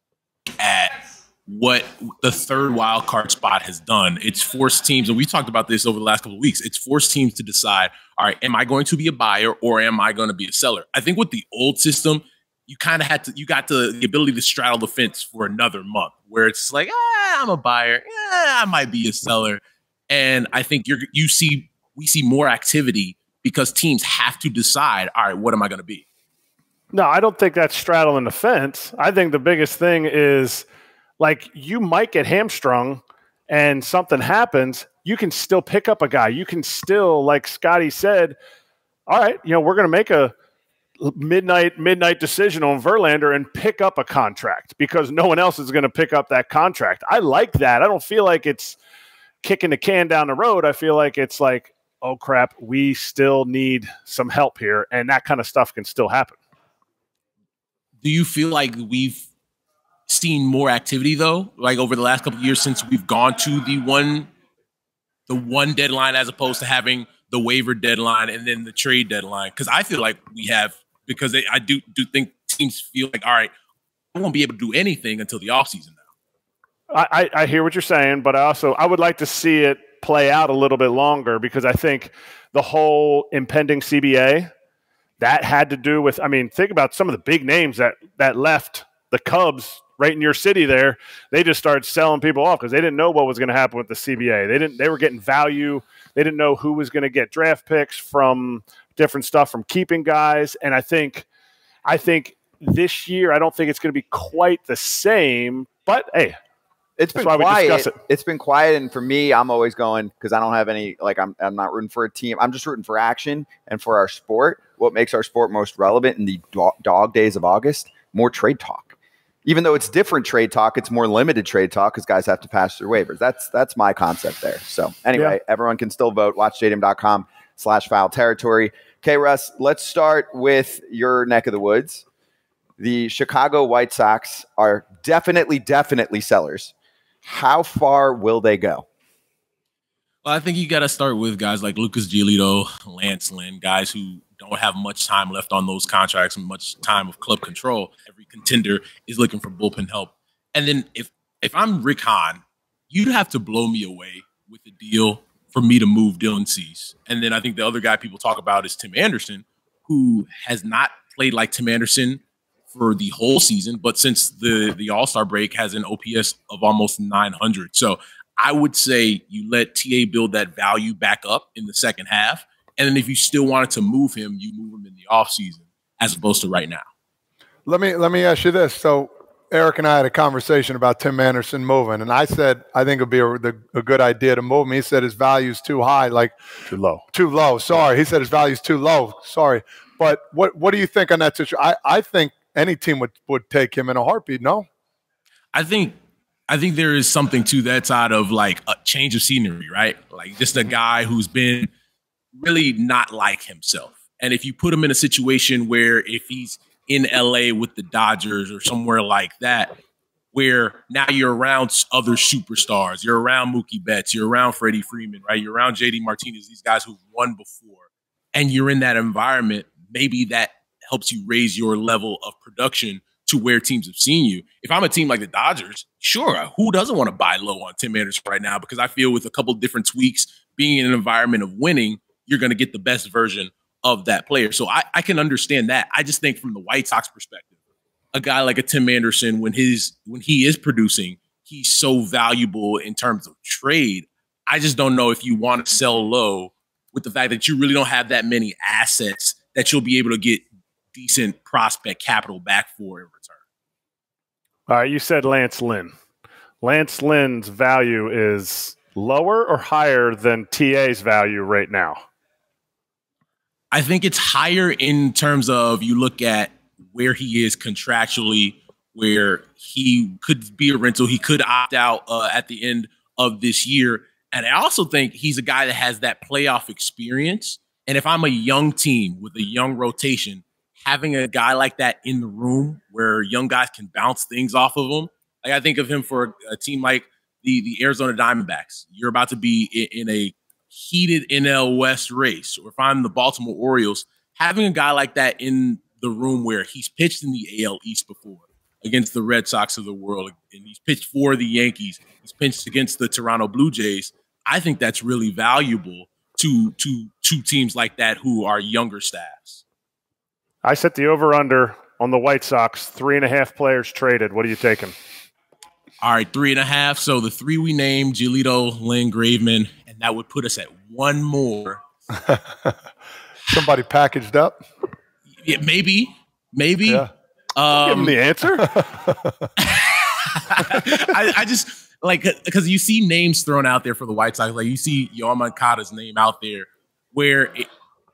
At what the third wild card spot has done, it's forced teams, and we talked about this over the last couple of weeks. It's forced teams to decide: all right, am I going to be a buyer or am I going to be a seller? I think with the old system, you kind of had to, you got the, the ability to straddle the fence for another month, where it's like, ah, I'm a buyer, I might be a seller and I think you're you see we see more activity because teams have to decide, all right, what am I going to be? No, I don't think that's straddling the fence. I think the biggest thing is like you might get hamstrung and something happens, you can still pick up a guy. You can still, like Scotty said, all right, you know, we're going to make a midnight midnight decision on Verlander and pick up a contract because no one else is going to pick up that contract. I like that. I don't feel like it's kicking the can down the road, I feel like it's like, oh crap, we still need some help here, and that kind of stuff can still happen. Do you feel like we've seen more activity though, like over the last couple years since we've gone to the one, the one deadline as opposed to having the waiver deadline and then the trade deadline? Because I feel like we have because they, I do do think teams feel like all right, I won't be able to do anything until the offseason I, I hear what you're saying, but I also I would like to see it play out a little bit longer because I think the whole impending CBA that had to do with. I mean, think about some of the big names that that left the Cubs right in your city. There, they just started selling people off because they didn't know what was going to happen with the CBA. They didn't. They were getting value. They didn't know who was going to get draft picks from different stuff from keeping guys. And I think, I think this year, I don't think it's going to be quite the same. But hey, it's been quiet. It. has been quiet, and for me, I'm always going because I don't have any. Like, I'm I'm not rooting for a team. I'm just rooting for action and for our sport. What makes our sport most relevant in the dog days of August? More trade talk. Even though it's different trade talk, it's more limited trade talk because guys have to pass through waivers. That's that's my concept there. So anyway, yeah. everyone can still vote. Watchstadium.com slash foul territory. Okay, Russ, let's start with your neck of the woods. The Chicago White Sox are definitely, definitely sellers how far will they go? Well, I think you got to start with guys like Lucas Giolito, Lance Lynn, guys who don't have much time left on those contracts and much time of club control. Every contender is looking for bullpen help. And then if if I'm Rick Hahn, you'd have to blow me away with a deal for me to move Dylan Cease. And then I think the other guy people talk about is Tim Anderson, who has not played like Tim Anderson for the whole season, but since the the All Star break has an OPS of almost 900. So I would say you let TA build that value back up in the second half, and then if you still wanted to move him, you move him in the off season as opposed to right now. Let me let me ask you this. So Eric and I had a conversation about Tim Anderson moving, and I said I think it'd be a, a good idea to move him. He said his value's too high, like too low. Too low. Sorry, he said his value's too low. Sorry, but what what do you think on that situation? I I think any team would, would take him in a heartbeat. No, I think I think there is something to that side of like a change of scenery, right? Like just a mm-hmm. guy who's been really not like himself. And if you put him in a situation where if he's in LA with the Dodgers or somewhere like that, where now you're around other superstars, you're around Mookie Betts, you're around Freddie Freeman, right? You're around JD Martinez, these guys who've won before, and you're in that environment, maybe that helps you raise your level of production to where teams have seen you. If I'm a team like the Dodgers, sure, uh, who doesn't want to buy low on Tim Anderson right now? Because I feel with a couple different tweaks, being in an environment of winning, you're going to get the best version of that player. So I, I can understand that. I just think from the White Sox perspective, a guy like a Tim Anderson, when his when he is producing, he's so valuable in terms of trade. I just don't know if you want to sell low with the fact that you really don't have that many assets that you'll be able to get decent prospect capital back for in return. All right, you said Lance Lynn. Lance Lynn's value is lower or higher than TA's value right now? I think it's higher in terms of you look at where he is contractually, where he could be a rental, he could opt out uh, at the end of this year. And I also think he's a guy that has that playoff experience. And if I'm a young team with a young rotation, having a guy like that in the room where young guys can bounce things off of him, like I think of him for a, a team like the, the Arizona Diamondbacks. You're about to be in, in a heated NL West race, or if I'm the Baltimore Orioles, having a guy like that in the room where he's pitched in the AL East before against the Red Sox of the world, and he's pitched for the Yankees, he's pitched against the Toronto Blue Jays. I think that's really valuable to to two teams like that who are younger staffs. I set the over under on the White Sox, three and a half players traded. What are you taking? All right, three and a half. So the three we named, Giolito, Lynn, Graveman, and that would put us at one more. Somebody packaged up? Yeah, maybe. Maybe. Yeah. Um, Give him the answer. I, I, just like because you see names thrown out there for the White Sox. Like you see Yoan Moncada's name out there, where it,